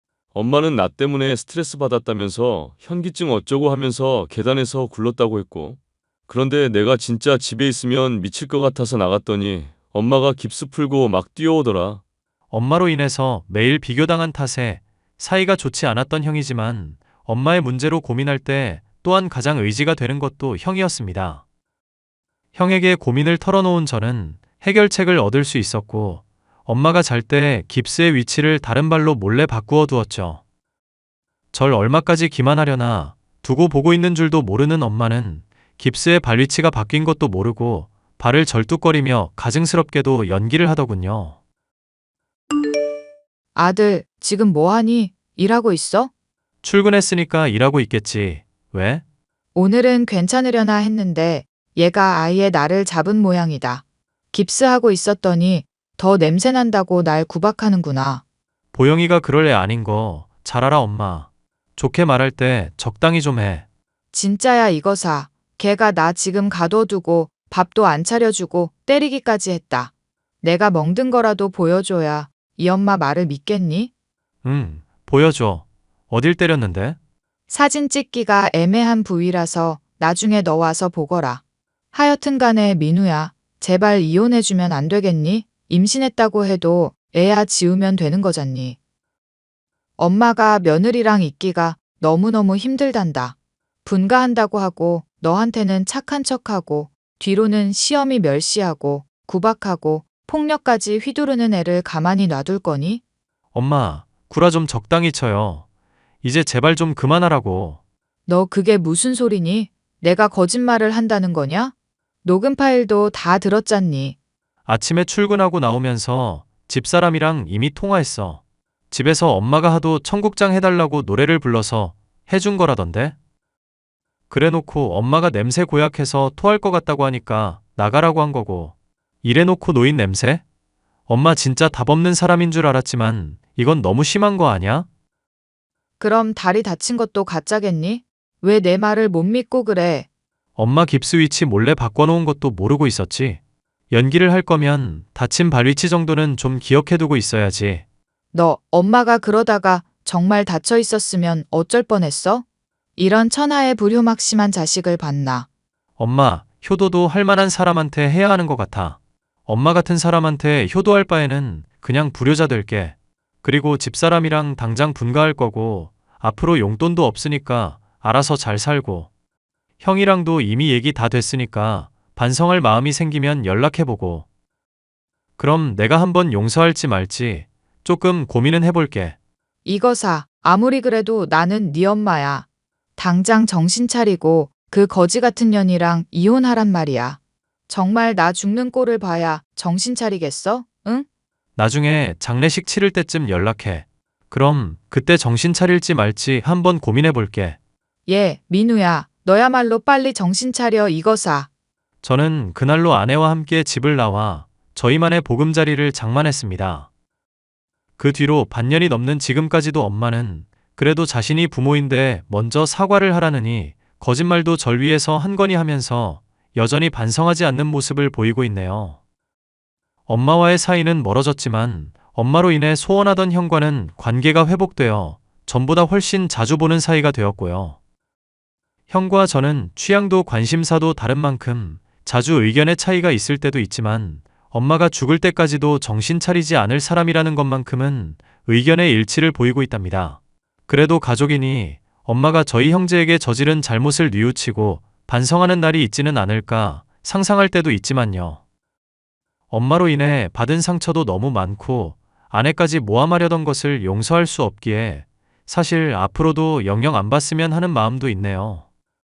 엄마는 나 때문에 스트레스 받았다면서 현기증 어쩌고 하면서 계단에서 굴렀다고 했고. 그런데 내가 진짜 집에 있으면 미칠 것 같아서 나갔더니 엄마가 깁스 풀고 막 뛰어오더라. 엄마로 인해서 매일 비교당한 탓에 사이가 좋지 않았던 형이지만 엄마의 문제로 고민할 때 또한 가장 의지가 되는 것도 형이었습니다. 형에게 고민을 털어놓은 저는 해결책을 얻을 수 있었고 엄마가 잘 때 깁스의 위치를 다른 발로 몰래 바꾸어 두었죠. 절 얼마까지 기만하려나 두고 보고 있는 줄도 모르는 엄마는 깁스의 발 위치가 바뀐 것도 모르고 발을 절뚝거리며 가증스럽게도 연기를 하더군요. 아들, 지금 뭐하니? 일하고 있어? 출근했으니까 일하고 있겠지. 왜? 오늘은 괜찮으려나 했는데 얘가 아예 나를 잡은 모양이다. 깁스하고 있었더니 더 냄새 난다고 날 구박하는구나. 보영이가 그럴 애 아닌 거 잘 알아 엄마. 좋게 말할 때 적당히 좀 해. 진짜야 이거 사. 걔가 나 지금 가둬두고 밥도 안 차려주고 때리기까지 했다. 내가 멍든 거라도 보여줘야 이 엄마 말을 믿겠니? 응, 보여줘. 어딜 때렸는데? 사진 찍기가 애매한 부위라서 나중에 너 와서 보거라. 하여튼 간에 민우야, 제발 이혼해주면 안 되겠니? 임신했다고 해도 애야 지우면 되는 거잖니. 엄마가 며느리랑 있기가 너무너무 힘들단다. 분가한다고 하고 너한테는 착한 척하고 뒤로는 시험이 멸시하고 구박하고 폭력까지 휘두르는 애를 가만히 놔둘 거니? 엄마, 구라 좀 적당히 쳐요. 이제 제발 좀 그만하라고. 너 그게 무슨 소리니? 내가 거짓말을 한다는 거냐? 녹음 파일도 다 들었잖니. 아침에 출근하고 나오면서 집사람이랑 이미 통화했어. 집에서 엄마가 하도 청국장 해달라고 노래를 불러서 해준 거라던데? 그래 놓고 엄마가 냄새 고약해서 토할 것 같다고 하니까 나가라고 한 거고. 이래 놓고 노인 냄새? 엄마 진짜 답 없는 사람인 줄 알았지만 이건 너무 심한 거 아니야? 그럼 다리 다친 것도 가짜겠니? 왜 내 말을 못 믿고 그래? 엄마 깁스 위치 몰래 바꿔놓은 것도 모르고 있었지. 연기를 할 거면 다친 발 위치 정도는 좀 기억해두고 있어야지. 너 엄마가 그러다가 정말 다쳐 있었으면 어쩔 뻔했어? 이런 천하의 불효막심한 자식을 봤나? 엄마, 효도도 할 만한 사람한테 해야 하는 것 같아. 엄마 같은 사람한테 효도할 바에는 그냥 불효자 될게. 그리고 집사람이랑 당장 분가할 거고, 앞으로 용돈도 없으니까 알아서 잘 살고. 형이랑도 이미 얘기 다 됐으니까 반성할 마음이 생기면 연락해보고. 그럼 내가 한번 용서할지 말지 조금 고민은 해볼게. 이거사, 아무리 그래도 나는 네 엄마야. 당장 정신 차리고 그 거지 같은 년이랑 이혼하란 말이야. 정말 나 죽는 꼴을 봐야 정신 차리겠어? 응? 나중에 장례식 치를 때쯤 연락해. 그럼 그때 정신 차릴지 말지 한번 고민해 볼게. 예, 민우야. 너야말로 빨리 정신 차려 이거사. 저는 그날로 아내와 함께 집을 나와 저희만의 보금자리를 장만했습니다. 그 뒤로 반년이 넘는 지금까지도 엄마는 그래도 자신이 부모인데 먼저 사과를 하라느니 거짓말도 절 위해서 한 거니 하면서 여전히 반성하지 않는 모습을 보이고 있네요. 엄마와의 사이는 멀어졌지만 엄마로 인해 소원하던 형과는 관계가 회복되어 전보다 훨씬 자주 보는 사이가 되었고요. 형과 저는 취향도 관심사도 다른 만큼 자주 의견의 차이가 있을 때도 있지만 엄마가 죽을 때까지도 정신 차리지 않을 사람이라는 것만큼은 의견의 일치를 보이고 있답니다. 그래도 가족이니 엄마가 저희 형제에게 저지른 잘못을 뉘우치고 반성하는 날이 있지는 않을까 상상할 때도 있지만요. 엄마로 인해 받은 상처도 너무 많고 아내까지 모함하려던 것을 용서할 수 없기에 사실 앞으로도 영영 안 봤으면 하는 마음도 있네요.